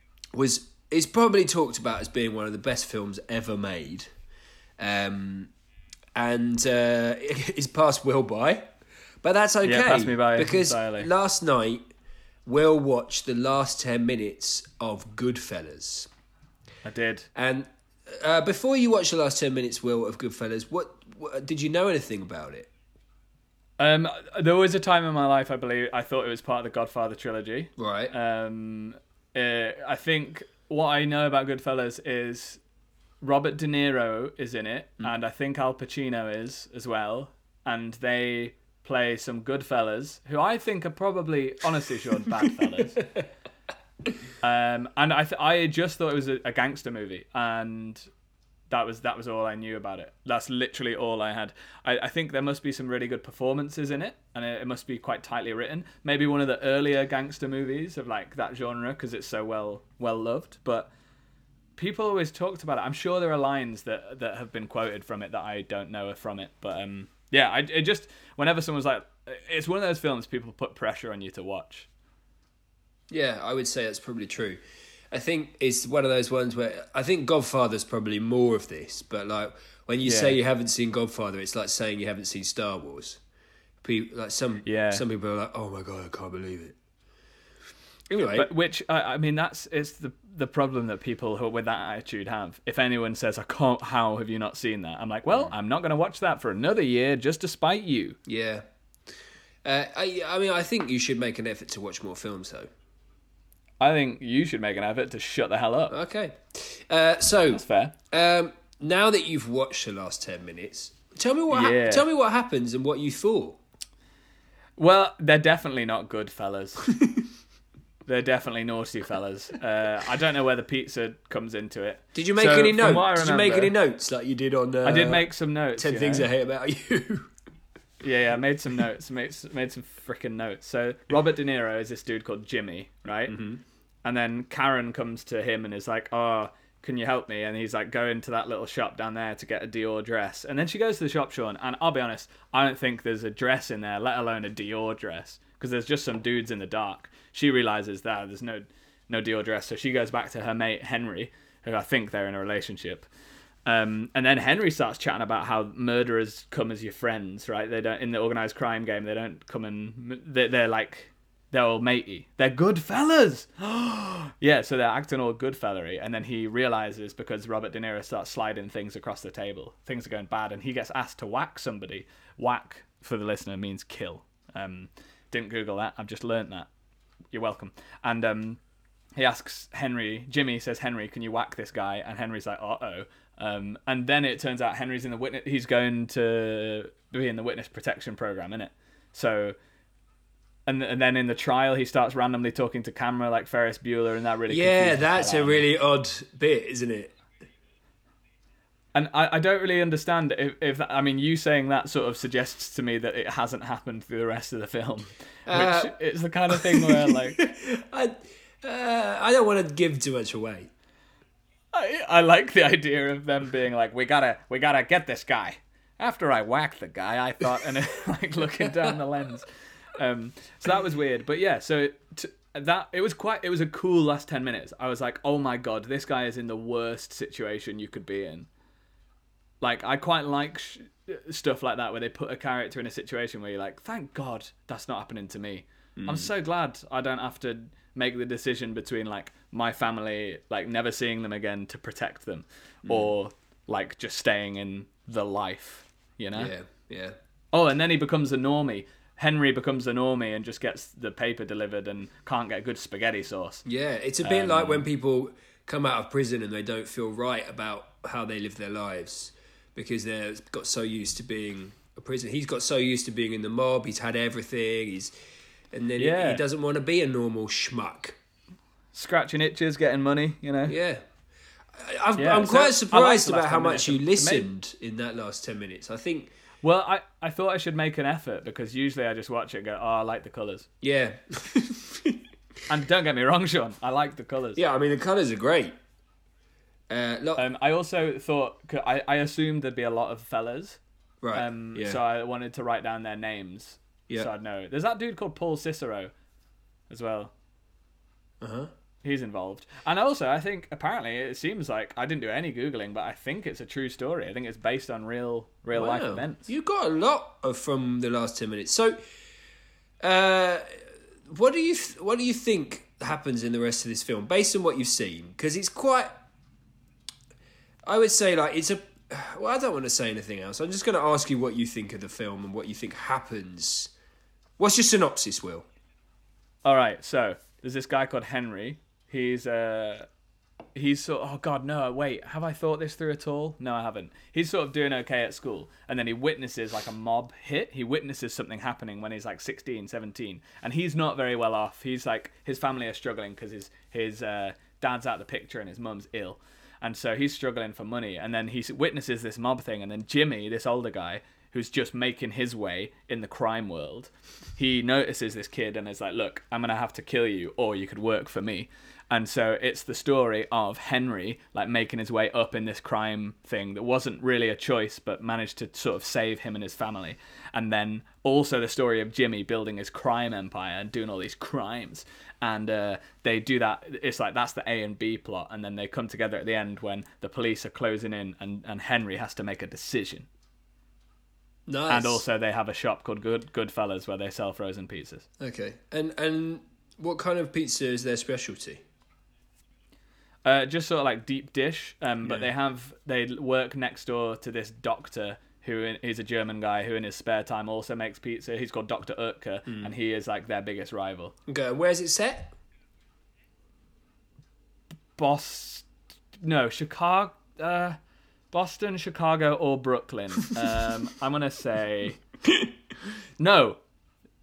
was is probably talked about as being one of the best films ever made, um, and uh, it's passed Will by, but that's okay. passed me by because entirely. last night Will watched the last ten minutes of Goodfellas, I did. and uh, before you watch the last ten minutes, Will of Goodfellas, what, what did you know anything about it? Um, there was a time in my life, I believe, I thought it was part of the Godfather trilogy. Right. Um, uh, I think what I know about Goodfellas is Robert De Niro is in it, and I think Al Pacino is as well, and they play some good fellas who I think are probably, honestly, Sean, bad fellas. Um, and I, th- I just thought it was a, a gangster movie, and that was that was all I knew about it. That's literally all I had. I, I think there must be some really good performances in it, and it, it must be quite tightly written. Maybe one of the earlier gangster movies of like that genre because it's so well well loved. But people always talked about it. I'm sure there are lines that that have been quoted from it that I don't know are from it, but um, yeah, I it just whenever someone's like, it's one of those films people put pressure on you to watch. Yeah, I would say that's probably true. I think it's one of those ones where I think Godfather's probably more of this, but like when you Yeah. say you haven't seen Godfather, it's like saying you haven't seen Star Wars. People, like some Yeah. some people are like, "Oh my god, I can't believe it." Anyway, But which I, I mean, that's it's the the problem that people who with that attitude have. If anyone says, "I can't," how have you not seen that? I'm like, well, I'm not going to watch that for another year just to spite you. yeah. Uh, I I mean, I think you should make an effort to watch more films, though. I think you should make an effort to shut the hell up. Okay. Uh, so That's fair. um, now that you've watched the last ten minutes, tell me what hap- Yeah. tell me what happens and what you thought. Well, they're definitely not good fellas. they're definitely naughty fellas. Uh, I don't know whether pizza comes into it. Did you make So, any from notes? what I did you make remember- any notes like you did on? Uh, I did make some notes. ten you things know. I hate about you. Yeah, yeah, I made some notes. Made s- made some freaking notes. So Robert De Niro is this dude called Jimmy, right? Mm-hmm. And then Karen comes to him and is like, "Oh, can you help me?" And he's like, "Go into that little shop down there to get a Dior dress." And then she goes to the shop, Sean. And I'll be honest, I don't think there's a dress in there, let alone a Dior dress, because there's just some dudes in the dark. She realizes that there's no no Dior dress, so she goes back to her mate Henry, who I think they're in a relationship. Um, and then Henry starts chatting about how murderers come as your friends, right? They don't in the organized crime game. They don't come and they're, they're like they're all matey. They're good fellas. yeah, so they're acting all good fellery. And then he realizes because Robert De Niro starts sliding things across the table, things are going bad, and he gets asked to whack somebody. Whack for the listener means kill. Um, didn't Google that. I've just learnt that. You're welcome. And um, he asks Henry, Jimmy says, Henry, can you whack this guy? And Henry's like, uh oh. Um, and then it turns out Henry's in the witness, he's going to be in the witness protection program, innit? So, and, and then in the trial, he starts randomly talking to camera like Ferris Bueller, and that really yeah, confuses the that's hell out a of me. really odd bit, isn't it? And I, I don't really understand if, if that, I mean, you saying that sort of suggests to me that it hasn't happened through the rest of the film, Uh, which is the kind of thing where like I uh, I don't want to give too much away. I, I like the idea of them being like, we gotta, we gotta get this guy. After I whacked the guy, I thought, and like looking down the lens. Um, so that was weird, but yeah. So t- that it was quite, it was a cool last ten minutes. I was like, oh my god, this guy is in the worst situation you could be in. Like I quite like sh- stuff like that where they put a character in a situation where you're like, thank God that's not happening to me. I'm so glad I don't have to make the decision between like my family, like never seeing them again to protect them, or like just staying in the life, you know? Yeah, yeah. Oh, and then he becomes a normie. Henry becomes a normie and just gets the paper delivered and can't get good spaghetti sauce. Yeah, it's a bit like Um, when people come out of prison and they don't feel right about how they live their lives because they've got so used to being a prisoner. He's got so used to being in the mob. He's had everything. He's and then he- he, Yeah. doesn't want to be a normal schmuck. Scratching itches, getting money, you know? Yeah. I- I've, Yeah, I'm so quite that's- I liked surprised the about last how 10 much minutes you of- listened in that last 10 minutes. I think, Well, I, I thought I should make an effort because usually I just watch it and go, oh, I like the colours. yeah. And don't get me wrong, Sean, I like the colours. Yeah, I mean the colours are great. Uh, lot, Um, I also thought, 'cause I, I assumed there'd be a lot of fellas. right? Um, yeah. So I wanted to write down their names. Yeah. So I'd know. There's that dude called Paul Cicero as well. Uh-huh. He's involved. And also, I think apparently it seems like I didn't do any Googling, but I think it's a true story. I think it's based on real real life Wow. events. You got a lot of, from the last ten minutes. So, uh, what do you th- what do you think happens in the rest of this film based on what you've seen? Because it's quite. I would say like it's a. Well, I don't want to say anything else. I'm just going to ask you what you think of the film and what you think happens. What's your synopsis, Will? All right, so there's this guy called Henry. He's uh he's sort oh god no wait have I thought this through at all? No, I haven't. He's sort of doing okay at school and then he witnesses like a mob hit. He witnesses something happening when he's like 16, 17 and he's not very well off. He's like his family are struggling cuz his his uh dad's out of the picture and his mum's ill. And so he's struggling for money and then he s- witnesses this mob thing and then Jimmy, this older guy, who who's just making his way in the crime world, he notices this kid and is like, "Look, I'm gonna have to kill you, or you could work for me." And so it's the story of Henry like making his way up in this crime thing that wasn't really a choice, but managed to sort of save him and his family. And then also the story of Jimmy building his crime empire and doing all these crimes. And uh, they do that. It's like that's the A and B plot, and then they come together at the end when the police are closing in, and, and Henry has to make a decision. Nice. And also they have a shop called Good Goodfellas where they sell frozen pizzas. Okay. And and what kind of pizza is their specialty? Uh, just sort of like deep dish. Um, but Yeah. they have they work next door to this doctor who in, he's a German guy who in his spare time also makes pizza. He's called Doctor Utker, Hmm. and he is like their biggest rival. Okay. Where's it set? Bos, no Chicago, uh, Boston, Chicago, or Brooklyn. Um, I'm gonna say no.